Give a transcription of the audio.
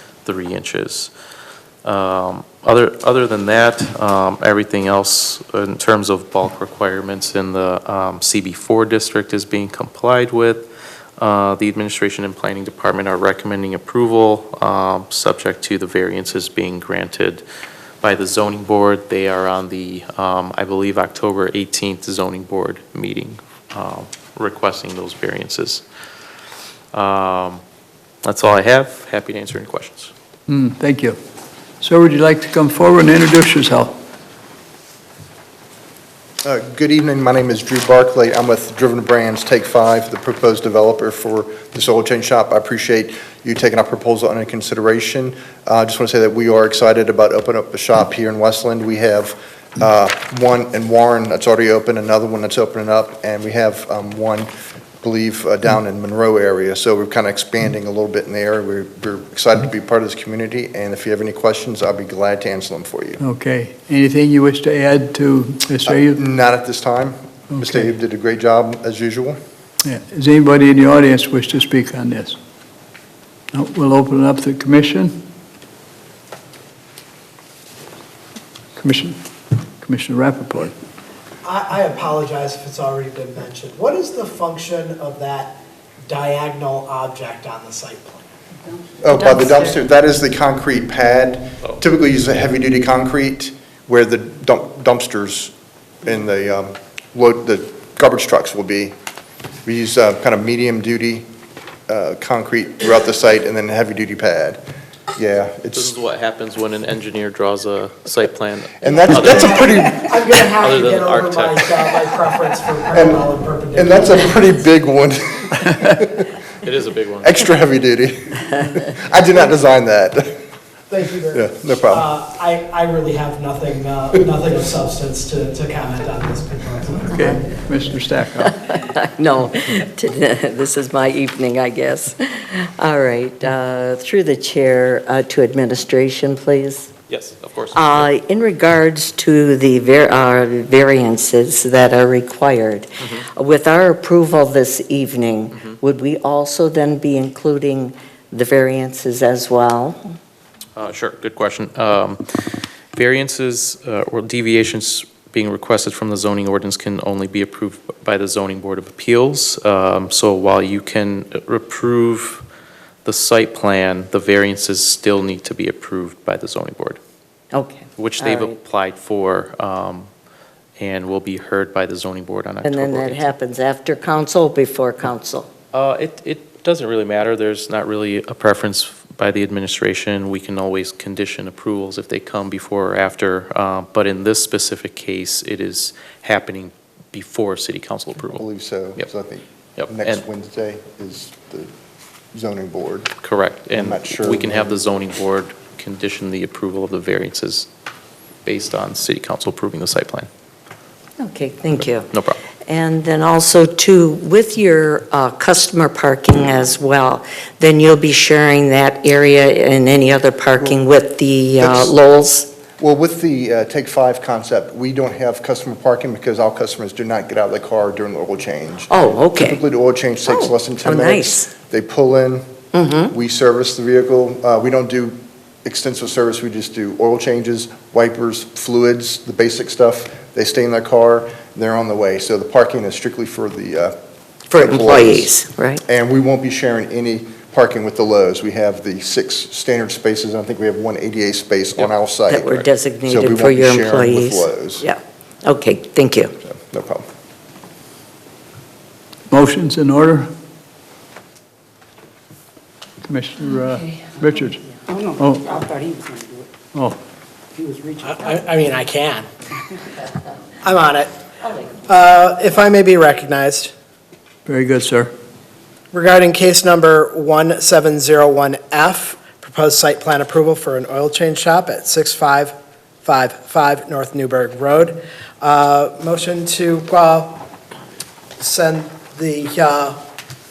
3 inches. Um, Other, other than that, um, everything else in terms of bulk requirements in the um, CB4 district is being complied with. Uh, The administration and planning department are recommending approval, um, subject to the variances being granted by the zoning board. They are on the, um, I believe, October 18th zoning board meeting, um, requesting those variances. Um, That's all I have. Happy to answer any questions. Hmm, Thank you. Sir, would you like to come forward and introduce yourself? Uh, Good evening, my name is Drew Barclay, I'm with Driven Brands Take Five, the proposed developer for this oil change shop. I appreciate you taking our proposal under consideration. Uh, I just want to say that we are excited about opening up the shop here in Westland. We have uh, one in Warren that's already open, another one that's opening up, and we have um, one, I believe, uh, down in Monroe area, so we're kind of expanding a little bit in the area. We're- We're excited to be part of this community, and if you have any questions, I'll be glad to answer them for you. Okay. Anything you wish to add to Mr. Ayub? Uh, Not at this time. Mr. Okay. Abe did a great job, as usual. Yeah. Does anybody in the audience wish to speak on this? No, We'll open it up to the commission. Commission, Commissioner Rappaport. I, I apologize if it's already been mentioned. What is the function of that diagonal object on the site plan? Oh, by the dumpster, that is the concrete pad. Typically use a heavy-duty concrete where the dump dumpsters and the, um, load, the garbage trucks will be. We use uh, kind of medium-duty uh, concrete throughout the site and then a heavy-duty pad. Yeah, This is it's, what happens when an engineer draws a site plan. and that's, that's a pretty, I'm gonna have Other to than get over my, architect. uh, my preference for parallel and perpendicular. and that's a pretty big one, It is a big one. extra heavy-duty. I did not design that. Thank you very Yeah, much. no problem. Uh, I, I really have nothing, uh, nothing of substance to, to comment on this proposal. Okay, Mr. Stackhouse. No, to- this is my evening, I guess. All right, uh, through the chair uh, to administration, please. Yes, of course. Uh, In regards to the var- uh, variances that are required, with our approval this evening, would we also then be including the variances as well? Uh, Sure, good question. Um, Variances uh, or deviations being requested from the zoning ordinance can only be approved by the zoning board of appeals. Um, So while you can approve the site plan, the variances still need to be approved by the zoning board, Okay. which they've All right. applied for um, and will be heard by the zoning board on And October then that 18th. happens after council, before council? Uh, It, it doesn't really matter. There's not really a preference by the administration. We can always condition approvals if they come before or after. uh, But in this specific case, it is happening before city council I approval. believe so. Yep. So I think Yep, next and- Wednesday is the zoning board. Correct. I'm And not sure we can have when. the zoning board condition the approval of the variances based on city council approving the site plan. Okay, thank you. No problem. And then also too, with your uh, customer parking as well, then you'll be sharing that area and any other parking with the uh, That's- Lowells? Well, with the uh, Take Five concept, we don't have customer parking because all customers do not get out of the car during the oil change. Oh, okay. Typically, the oil change takes Oh, less than 10 oh, minutes. They pull in, Mhm. we service the vehicle. Uh, We don't do extensive service, we just do oil changes, wipers, fluids, the basic stuff. They stay in their car, they're on the way. So the parking is strictly for the, uh, For Employees. employees, right? and we won't be sharing any parking with the Lowe's. We have the six standard spaces, and I think we have one ADA space on our site. That were So we designated won't for be your sharing with employees? Lowe's. Yeah, okay, thank you. So, No problem. Motion's in order? Commissioner uh, Richards. Oh, no, Oh. I thought he was going to do it. Oh. He was reaching. I, I- I mean, I can. I'm on it. Uh, if I may be recognized. Very good, sir. Regarding case number 1701F, proposed site plan approval for an oil change shop at 6555 North Newburgh Road. Uh, Motion to uh, send the, uh,